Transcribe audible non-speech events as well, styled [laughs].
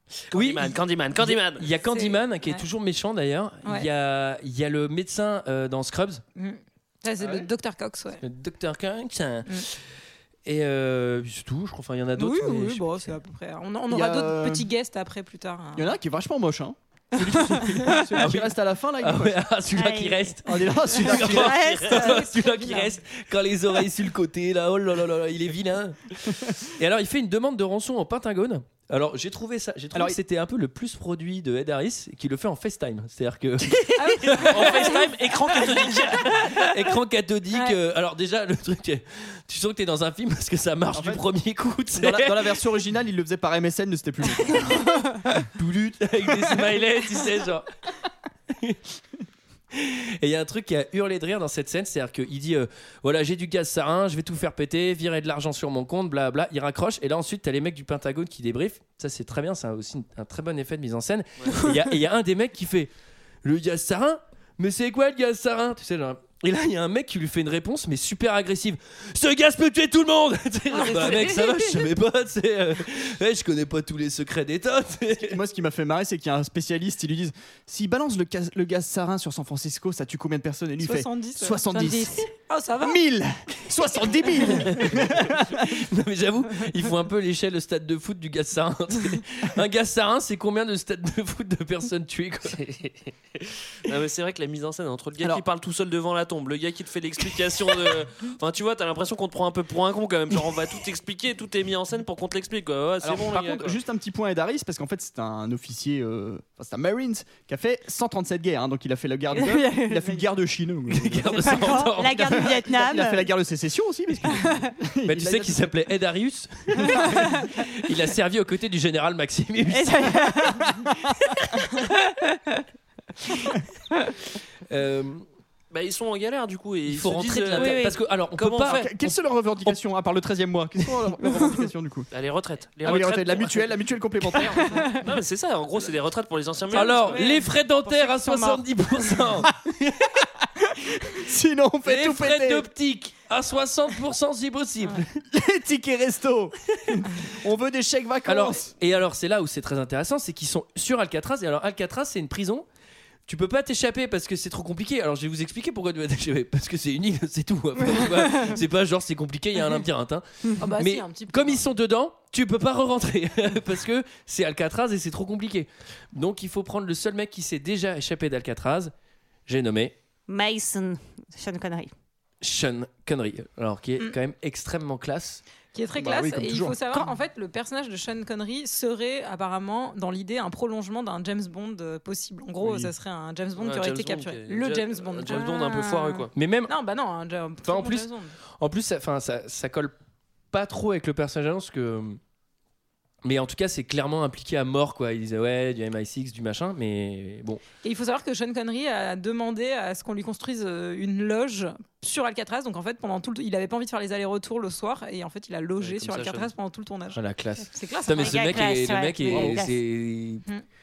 Oui, Candyman, Candyman, Candyman. Il y a Candyman qui est toujours méchant d'ailleurs. Ouais. Il y, a, il y a le médecin euh, dans Scrubs, Mm. Ça, c'est le Dr. Cox, ouais. le Dr. Kinks. Mm. Et euh, c'est tout, je crois. Enfin, il y en a d'autres. Oui, mais je oui, sais bon, c'est à peu près. On, on Il y aura a- d'autres petits guests après, plus tard. hein. Il y en a un qui est vachement moche, hein. Celui qui- celui qui reste à la fin, là, il [laughs] est Ah, ouais, moche. ah, celui-là qui Aïe. reste. On est là, [laughs] celui-là qui Oh, [laughs] [laughs] reste. celui-là qui reste. Quand les oreilles sur le côté, là, oh là là là, là, il est vilain. Et alors, il fait une demande de rançon au Pentagone. Alors, j'ai trouvé ça. J'ai trouvé Alors, que il- c'était un peu le plus produit de Ed Harris qui le fait en FaceTime. C'est-à-dire [laughs] que. [laughs] Ah en FaceTime, écran cathodique. écran cathodique. euh, alors, déjà, le truc, tu tu sens que t'es dans un film parce que ça marche du premier coup. tu sais. Dans la, dans la version originale, il le faisait par MSN, ne c'était plus. lui. [laughs] avec des smileys, tu sais, genre. Et il y a un truc qui a hurlé de rire dans cette scène, c'est-à-dire qu'il dit euh, Voilà, j'ai du gaz sarin, je vais tout faire péter, virer de l'argent sur mon compte, blablabla. Il raccroche, et là ensuite, t'as les mecs du Pentagone qui débriefent. Ça, c'est très bien, c'est aussi un très bon effet de mise en scène. Et il y a- et il y, a un des mecs qui fait Le gaz sarin Mais c'est quoi le gaz sarin Tu sais, genre. Et là, il y a un mec qui lui fait une réponse, mais super agressive. Ce gaz peut tuer tout le monde [laughs] Tu sais, genre, Bah, mec, ça va, je savais pas, tu sais. euh, ouais, je connais pas tous les secrets d'État, tu sais. Moi, ce qui m'a fait marrer, c'est qu'il y a un spécialiste, il lui dit S'il balance le, gaz- le gaz sarin sur San Francisco, ça tue combien de personnes Et lui, il fait 70, ouais. 70. 70. [laughs] Oh, ça va 1000 70 [laughs] 000 Non mais j'avoue, ils font un peu l'échelle de stade de foot du gaz sarin. Un gaz sarin, [laughs] c'est combien de stades de foot de personnes tuées quoi [laughs] Non, mais c'est vrai que la mise en scène entre le gars qui parle tout seul devant la tombe, le gars qui te fait l'explication de. [laughs] Enfin, tu vois, t'as l'impression qu'on te prend un peu pour un con quand même. Genre, on va tout expliquer, tout est mis en scène pour qu'on te l'explique. quoi. Ouais, c'est Alors, bon, par les gars, contre, quoi. juste un petit point à Ed Harris, parce qu'en fait, c'est un officier, euh, enfin, c'est un Marines, qui a fait 137 guerres. hein, donc, il a fait la guerre de, [laughs] il a fait une guerre de Chine, de Cent Ans. La guerre du Vietnam. Il a fait la guerre de sécession aussi. Parce [laughs] que... Bah, tu sais qu'il s'appelait Ed [laughs] Arius. Il a servi aux côtés du général Maximus. Euh, Bah, ils sont en galère du coup. Et il ils faut se rentrer disent, de la euh, table parce que alors on peut Comment on pas. fait Quelles sont leurs revendications, à part le 13e mois Quelles sont [laughs] leurs leurs revendications du coup Ah, les retraites. Les Ah oui, les retraites, la pour- mutuelle, la mutuelle complémentaire. non, mais c'est ça, en gros, c'est des retraites pour les anciens Ah, militaires. Alors Ouais. les frais dentaires à Pour ceux qui sont morts. 70%, [laughs] Sinon, on fait les tout frais péter. d'optique à 60% si possible. [laughs] Les tickets [laughs] resto. on veut des chèques vacances. Alors, et alors, c'est là où c'est très intéressant, c'est qu'ils sont sur Alcatraz. Et alors, Alcatraz, c'est une prison. Tu peux pas t'échapper parce que c'est trop compliqué. Alors, je vais vous expliquer pourquoi tu vas t'échapper. [laughs] Parce que c'est une île, c'est tout. Après, tu vois, c'est pas genre c'est compliqué, il y a un labyrinthe. hein. Ah bah si, Mais un petit peu. comme ils sont dedans, tu peux pas re-rentrer [laughs] parce que c'est Alcatraz et c'est trop compliqué. Donc, il faut prendre le seul mec qui s'est déjà échappé d'Alcatraz. J'ai nommé Mason, Sean Connery. Sean Connery. Alors, qui est quand même extrêmement classe. qui est très Bah classe. oui, comme et il toujours. faut savoir, en fait, le personnage de Sean Connery serait apparemment, dans l'idée, un prolongement d'un James Bond euh, possible. En gros, Oui. ça serait un James Bond Ouais, qui aurait James été Bond capturé. qui est- Le Ja- James Bond. un James Bond un peu Ah. foireux, quoi. Mais même- Non, bah non, un Ja- Enfin, en plus, James Bond. En plus, ça, enfin, ça, ça colle pas trop avec le personnage d'annonce que Mais en tout cas, c'est clairement impliqué à mort, quoi. Ils disaient, ouais, du MI6, du machin, mais bon. Et il faut savoir que Sean Connery a demandé à ce qu'on lui construise euh, une loge sur Alcatraz. Donc en fait, pendant tout le... il avait pas envie de faire les allers-retours le soir et en fait, il a logé Ouais, comme sur ça, Alcatraz Sean. pendant tout le tournage. Ah, la classe. C'est classe, Putain, mais hein. ce mec, Méga est- classe, le mec ouais. est. Méga c'est-